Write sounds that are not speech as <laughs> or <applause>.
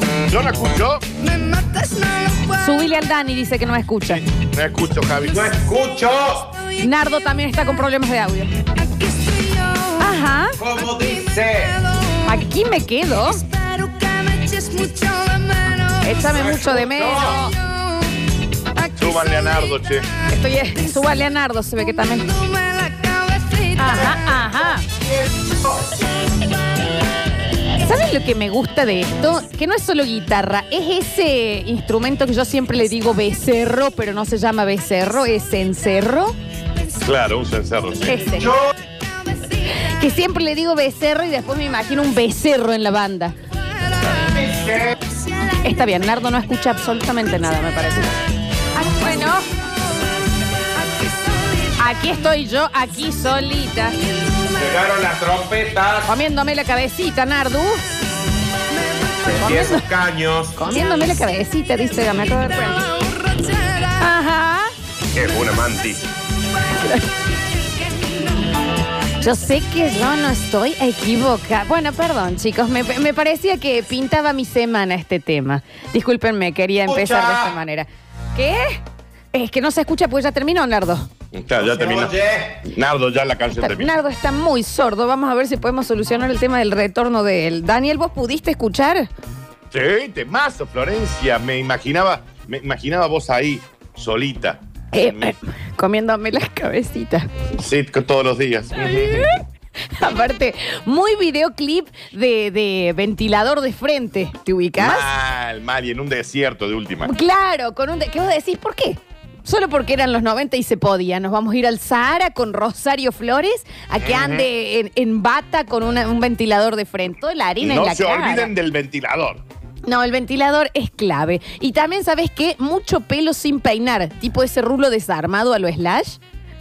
Yo no escucho. me matas no lo puedo Subile al Dani, dice que no escucha. No escucho, Javi. ¡No escucho! Estoy Nardo también está con problemas de audio. equivocada. aquí estoy yo Ajá. ¿Cómo Aquí me quedo. Aquí me quedo. espero que me eches mucho la mano Échame mucho de menos. Súbanle a Nardo, che. Estoy. Súbale a Nardo, se ve que también. Ajá, ajá. ¿Sabes lo que me gusta de esto? Que no es solo guitarra, es ese instrumento que yo siempre le digo becerro, pero no se llama becerro, es encerro. Claro, un cencerro, sí. Ese. Que siempre le digo becerro y después me imagino un becerro en la banda. Está bien, Nardo no escucha absolutamente nada, me parece. Ah, Bueno, aquí estoy yo, aquí solita, Llegaron las trompetas comiéndome la cabecita, Nardu. y esos caños. Comiéndome la cabecita, dice, me acabo de dar cuenta. Ajá. Es una mantis. Ah. Yo sé que yo no estoy equivocada. Bueno, perdón, chicos. Me, me parecía que pintaba mi semana este tema. Discúlpenme, quería empezar de Escucha. esta manera. ¿Qué? Es que no se escucha porque ya terminó, Nardo. Claro, ya terminó. Nardo, ya la canción terminó. Nardo está muy sordo. Vamos a ver si podemos solucionar el tema del retorno de él. Daniel, ¿vos pudiste escuchar? Sí, temazo, Florencia. Me imaginaba, me imaginaba vos ahí, solita. Eh, eh, comiéndome las cabecitas. <laughs> Sí, todos los días. Aparte, muy videoclip de, de ventilador de frente. ¿Te ubicas? Mal, mal, y en un desierto de última. Claro, con un. de- ¿Qué vos decís? ¿Por qué? Solo porque eran los 90 y se podía. Nos vamos a ir al Sahara con Rosario Flores a que ande en, en bata con una- un ventilador de frente. Toda la harina en No la se cara. olviden del ventilador. No, el ventilador es clave. Y también, ¿sabes qué? Mucho pelo sin peinar. Tipo ese rulo desarmado a lo slash.